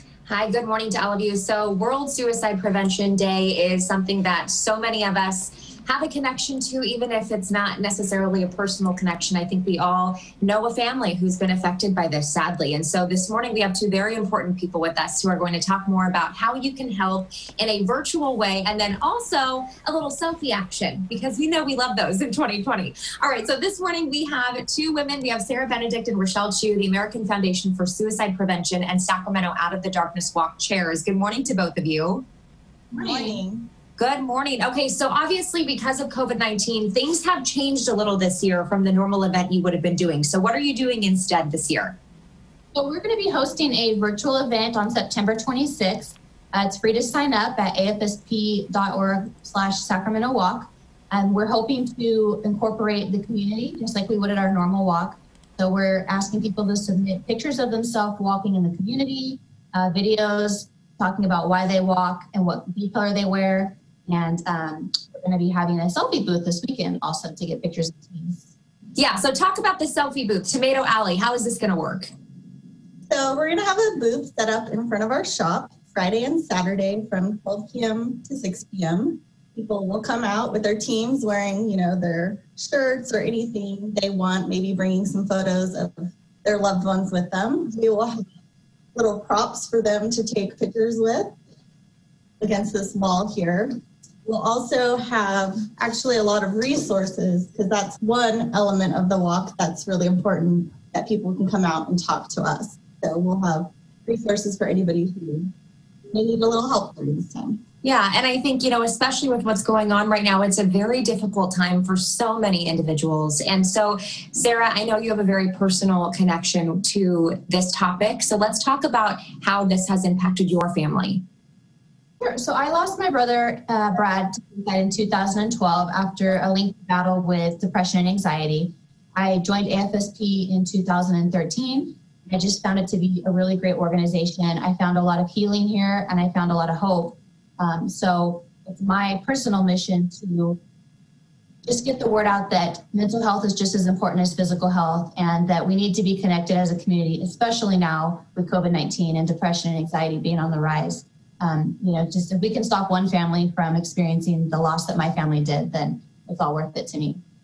Hi, good morning to all of you. So, World Suicide Prevention Day is something that so many of us have a connection to, even if it's not necessarily a personal connection. I think we all know a family who's been affected by this, sadly. And so this morning we have two very important people with us who are going to talk more about how you can help in a virtual way and then also a little selfie action because we know we love those in 2020. All right, so this morning we have two women. We have Sarah Benedict and Rochelle Chu, the American Foundation for Suicide Prevention and Sacramento Out of the Darkness Walk chairs. Good morning to both of you. Morning. morning. Good morning. Okay, so obviously, because of COVID 19, things have changed a little this year from the normal event you would have been doing. So, what are you doing instead this year? So, we're going to be hosting a virtual event on September 26th. Uh, it's free to sign up at afsp.org slash Sacramento Walk. And we're hoping to incorporate the community just like we would at our normal walk. So, we're asking people to submit pictures of themselves walking in the community, uh, videos, talking about why they walk and what color they wear, and um, we're going to be having a selfie booth this weekend also to get pictures of teams. Yeah, so talk about the selfie booth, Tomato Alley. How is this going to work? So we're going to have a booth set up in front of our shop Friday and Saturday from 12 p.m. to 6 p.m. People will come out with their teams wearing, you know, their shirts or anything they want, maybe bringing some photos of their loved ones with them. We will have little props for them to take pictures with against this wall here. We'll also have actually a lot of resources because that's one element of the walk that's really important that people can come out and talk to us. So we'll have resources for anybody who may need a little help during this time. Yeah, and I think, you know, especially with what's going on right now, it's a very difficult time for so many individuals. And so, Sarah, I know you have a very personal connection to this topic. So let's talk about how this has impacted your family. Sure. So I lost my brother, uh, Brad, in 2012 after a lengthy battle with depression and anxiety. I joined AFSP in 2013. I just found it to be a really great organization. I found a lot of healing here and I found a lot of hope. Um, so it's my personal mission to just get the word out that mental health is just as important as physical health and that we need to be connected as a community, especially now with COVID 19 and depression and anxiety being on the rise um, you know, just if we can stop one family from experiencing the loss that my family did, then it's all worth it to me.